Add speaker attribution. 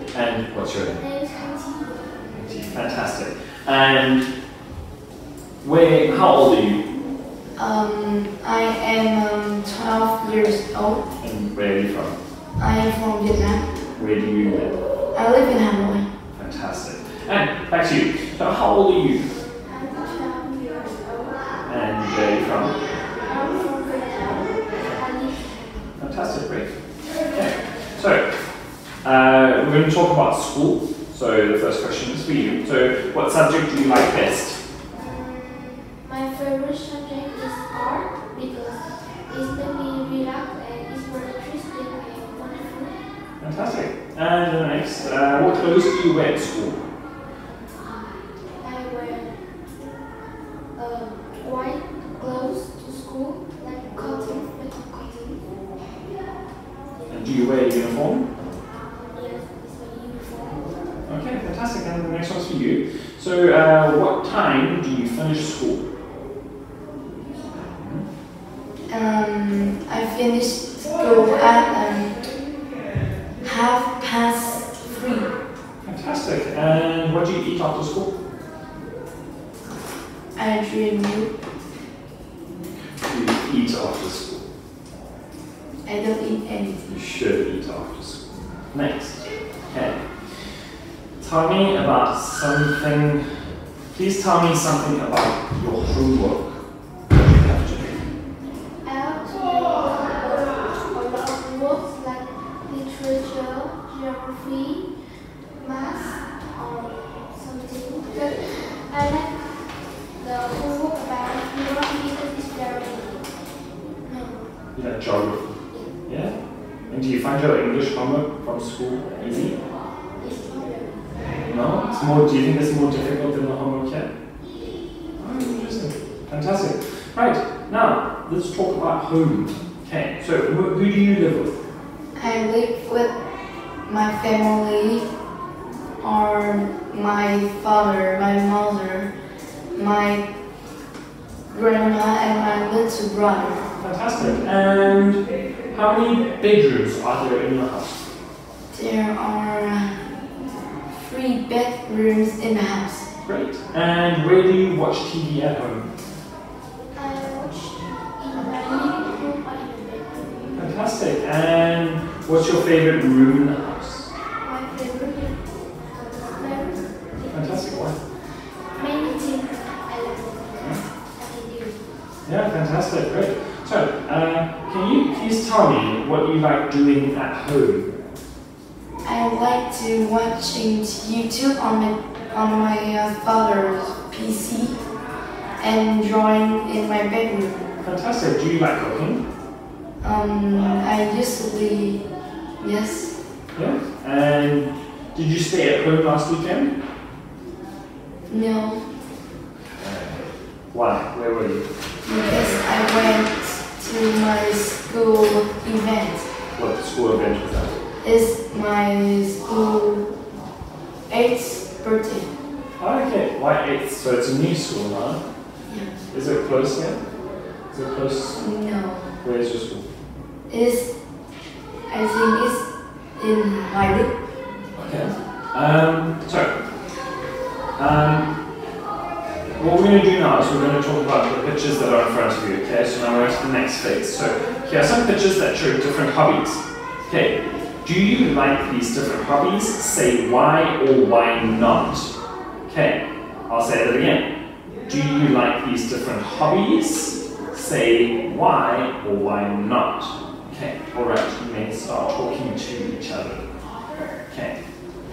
Speaker 1: And what's your name?
Speaker 2: My name is
Speaker 1: Fantastic. And where? How old are you?
Speaker 3: Um, I am um, 12 years old.
Speaker 1: And where are you from?
Speaker 3: I am from Vietnam.
Speaker 1: Where do you live?
Speaker 3: I live in Hanoi.
Speaker 1: Fantastic. And back to you. So how old are you?
Speaker 2: I'm 12 years old.
Speaker 1: And where are you from?
Speaker 2: I'm from Vietnam. I live
Speaker 1: Fantastic. Great. Okay. So uh, we're going to talk about school. So the first question is for you. So what subject do you like best?
Speaker 2: My favorite subject is art because it's made me relax and it's very interesting and wonderful.
Speaker 1: Fantastic. And the next, uh, what clothes do you wear at school?
Speaker 2: I wear uh, white clothes to school, like cotton, with cotton.
Speaker 1: And do you wear a uniform?
Speaker 2: Yes, it's my uniform.
Speaker 1: Okay, fantastic. And the next one's for you. So, uh, what time do you finish school?
Speaker 3: Um, I finished school at um, half past three.
Speaker 1: Fantastic. And what do you eat after school?
Speaker 3: I drink milk.
Speaker 1: You eat after school.
Speaker 3: I don't eat anything.
Speaker 1: You should eat after school. Next. Okay. Tell me about something. Please tell me something about your homework that you have to do.
Speaker 2: I have to do a lot of works like literature, geography, math, or something. But I like the homework about geography because it's very no,
Speaker 1: You know, geography. Yeah? And do you find your English homework from school easy?
Speaker 2: It's not very.
Speaker 1: No? It's more, do you think it's more difficult than the homework here? Oh, ah, interesting. Fantastic. Right, now let's talk about home. Okay, so who, who do you live with?
Speaker 3: I live with my family, or my father, my mother, my grandma, and my little brother.
Speaker 1: Fantastic. And how many bedrooms are there in your house?
Speaker 3: There are three bedrooms in the house.
Speaker 1: Great. And where do you watch TV at home?
Speaker 2: I watch in my living room or in the bedroom.
Speaker 1: Fantastic. And what's your favorite room in the house?
Speaker 2: My favorite is
Speaker 1: Fantastic. What?
Speaker 2: many things I like. I can.
Speaker 1: Yeah, fantastic. Great. So, uh, can you please tell me what you like doing at home?
Speaker 3: I like to watching YouTube on my on my uh, father's PC and drawing in my bedroom.
Speaker 1: Fantastic. Do you like cooking?
Speaker 3: Um, I usually yes.
Speaker 1: Yeah. And did you stay at home last weekend?
Speaker 3: No,
Speaker 1: Why? Where were you?
Speaker 3: because I went to my school event.
Speaker 1: What school event was that?
Speaker 3: It's my school eighth birthday.
Speaker 1: Oh, okay. Why eighth? So it's a new school, huh?
Speaker 3: Yeah.
Speaker 1: Is it close here? Is it close?
Speaker 3: No,
Speaker 1: Where's your school?
Speaker 3: it's I think it's in Haiduk.
Speaker 1: Okay. Um, so, um, what we're going to do now is we're going to talk about the pictures that are in front of you, okay? So now we're to the next phase. So, here are some pictures that show different hobbies. Okay, do you like these different hobbies? Say why or why not. Okay, I'll say that again. Do you like these different hobbies? Say why or why not. Okay, alright, you may start talking to each other. Okay.